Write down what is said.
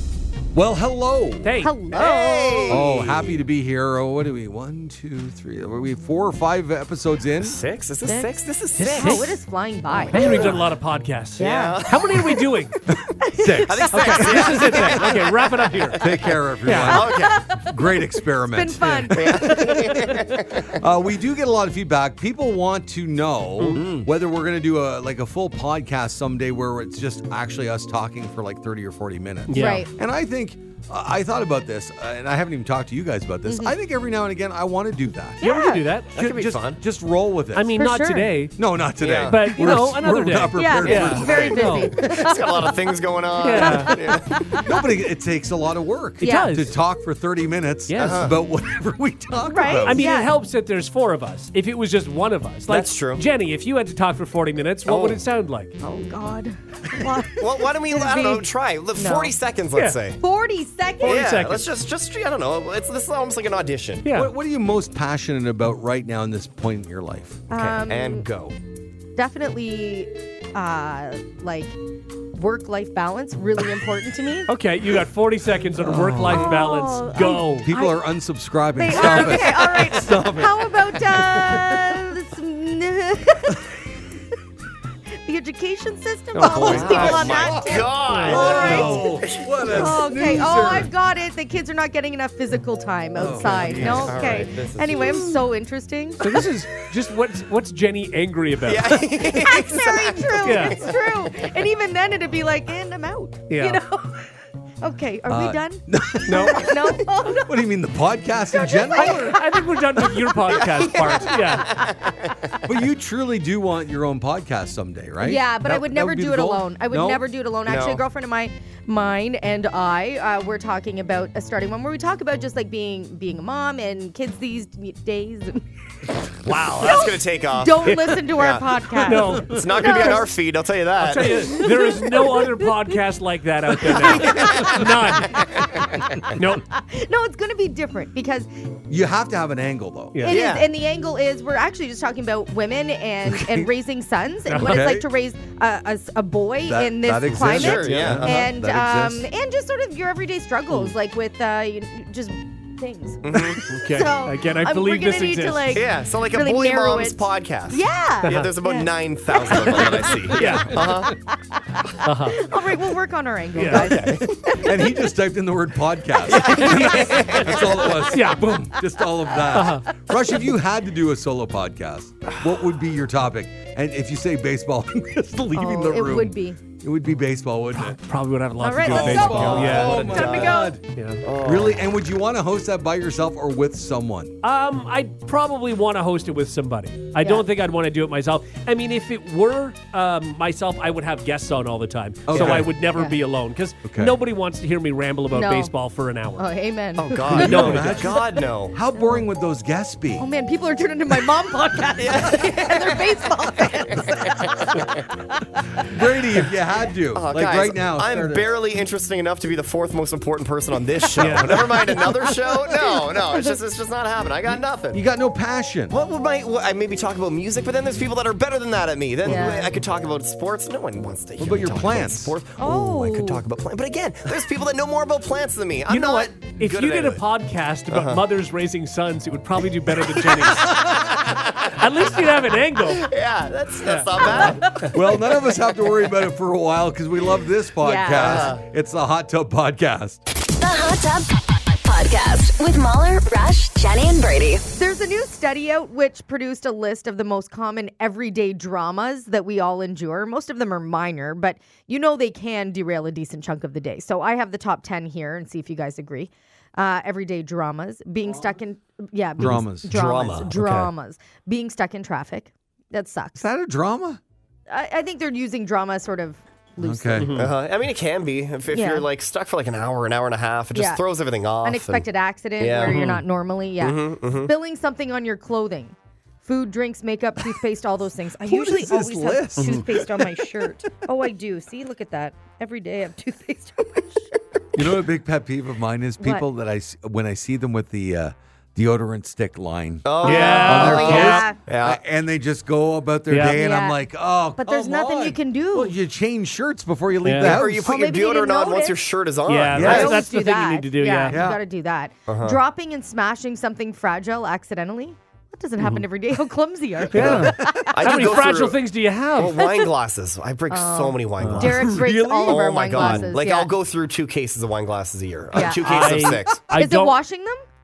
Well, hello. Hey. Hello. Oh, happy to be here. Oh, what do we? One, two, three. Are we four or five episodes in? Six? This is Six? six? This is six. Oh, it is flying by. Man, we've done a lot of podcasts. Yeah. How many are we doing? Six. Okay, this is it then. Okay, wrap it up here. Take care, everyone. Great Been experiment. fun. Uh, we do get a lot of feedback. People want to know Mm-hmm. whether we're going to do a like a full podcast someday where it's just actually us talking for like thirty or forty minutes. Yeah. Right. And I think uh, I thought about this, uh, and I haven't even talked to you guys about this. I think every now and again I want to do that. Mm-hmm. Yeah, we can do that. Ju- could be just, fun. Just roll with it. I mean, For not sure. today. no, not today. Yeah. But, you We're- know, another we're day. Not Yeah, prepared for Yeah. very No. busy. It's got a lot of things going on. Yeah. No, but it, it takes a lot of work. It Yeah. does. To talk for 30 minutes Yes. about whatever we talk Right. about. I mean, Yeah. it helps that there's four of us. If it was just one of us, like That's true. Jenny, if you had to talk for 40 minutes, what would Oh. it sound like? Oh, God. What? Well, why don't we, I don't know, try. Look, No. 40 seconds, let's Yeah. say. 40 seconds? yeah, seconds. let's just, just, I don't know. It's This is almost like an audition. Yeah. What, what are you most passionate about right now in this point in your life? Uh, Okay, and go. Definitely, uh, like, work life balance, really important to me. Okay, you got 40 seconds on work Oh. life balance. Go. People are unsubscribing. They Stop are. it. Okay, all right. How about uh, some- the education system? All those people Oh on my that tip. God. All right. What a Okay. snoozer. Oh, I've got it. The kids are not getting enough physical time outside. no. All Okay. right, this is- anyway, I'm so interesting. So this is just what's what's Jenny angry about? Yeah. That's very true. Yeah. It's true. And even then, it'd be like, and I'm out. Yeah. You know. okay. Are Uh, we done? No. No. Oh, no. What do you mean, the podcast in general? I think we're done with your podcast part. Yeah. but you truly do want your own podcast someday, right? Yeah, but I That- would that never be do the it goal? alone. I would No? never do it alone. Actually, No. a girlfriend of mine, mine and I, uh, we're talking about a starting one where we talk about just like being being a mom and kids these days. wow, that's going to take off. Don't listen to our Yeah. podcast. No. It's not going to be on our feed, I'll tell you that. Tell you, there is no other podcast like that out there now. None. Nope. No, it's going to be different because You have to have an angle, though. Yeah. It is, Yeah. and the angle is we're actually just talking about women and and raising sons and what Okay. it's like to raise a, a s- a boy That, in this that exists. climate, Sure, yeah. Uh-huh. and That um exists. and just sort of your everyday struggles Mm. like with uh you kn- just things. Okay. So, Again, um, I we're believe gonna this need to, exists. like- Yeah, so like a Really Bully narrow Moms it. podcast. Yeah. Yeah, there's about Yeah. 9,000 of them that I see. Yeah. Uh-huh. All right, we'll work on our angle, Yeah. guys. and he just typed in the word podcast. That's all it was. Yeah. boom, just all of that. Uh-huh. Rush, if you had to do a solo podcast, what would be your topic? And if you say baseball, I'm just leaving Oh, the it room. would be. It would be baseball, wouldn't it? Probably would have a lot All right, to do with let's go. baseball. Oh, Yeah. my Time to God. go. yeah. Oh. Really? And would you want to host that by yourself or with someone? Uh, Um, I'd probably want to host it with somebody. I Yeah. don't think I'd want to do it myself. I mean, if it were um, myself, I would have guests on all the time, so Okay. I would never Yeah. be alone because Okay. nobody wants to hear me ramble about No. baseball for an hour. Oh, amen. Oh, God, no. Nobody does. God, no. How boring would those guests be? Oh, man, people are turning to my mom podcast, and they're baseball fans. Brady, if you had to, Oh, like guys, right now, I'm start it. barely interesting enough to be the fourth most important person on this show. Yeah. Never mind another show. No, no, it's just it's just not happening. I got nothing. You got no passion. what would my? What, I maybe talk about music, but then there's people that are better than that at me. Then Yeah. I could talk about sports. No one wants to hear about me your talk plants? About sports. Oh. I could talk about plants. But again, there's people that know more about plants than me. I'm You know not what? If good you at did it. a podcast about Uh-huh. mothers raising sons, it would probably do better than Jenny's. At least you'd have an angle. yeah, that's that's not bad. Well, none of us have to worry about it for a while because we love this podcast. Yeah. It's the Hot Tub Podcast. The Hot Tub Podcast with Mahler, Rush, Jenny, and Brady. There's a new study out which produced a list of the most common everyday dramas that we all endure. Most of them are minor, but you know they can derail a decent chunk of the day. So I have the top 10 here and see if you guys agree. Uh, everyday dramas, being stuck in, yeah, being, Dramas. dramas, Drama, okay. dramas, being stuck in traffic. That sucks. Is that a drama? I, I think they're using drama sort of loosely. Okay. Uh-huh. I mean, it can be if, if Yeah. you're like stuck for like an hour, an hour and a half. It just Yeah. throws everything off. and- Unexpected accident Yeah. where you're not normally, yeah, Mm-hmm, spilling something on your clothing. Food, drinks, makeup, toothpaste, all those things. I usually does this always have list? toothpaste on my shirt. Oh, I do. See, look at that. Every day I have toothpaste on my shirt. You know, a big pet peeve of mine is people that I s- when I see them with the uh, deodorant stick line. Oh, Yeah. On their Oh, clothes, yeah. Yeah. uh, and they just go about their Yeah. day, and I'm Yeah. like, oh, But there's come nothing you on. can do. Well, you change shirts before you leave Yeah. the house. Or you put Oh, your maybe they didn't deodorant on once notice. your shirt is on. Yeah, I Yes. always That's the do thing you that. need to do, yeah. Uh-huh. you Yeah. got to do that. Dropping and smashing something fragile accidentally. That doesn't Mm-hmm. happen every day. How clumsy are you? I How do many go fragile through- things do you have? Well, wine glasses. I break so many wine glasses. Oh. Derek breaks all of oh our my wine god! glasses. like yeah. I'll go through two cases of wine glasses a year. Uh, Yeah. two cases I- of six. I Is it don't- washing them?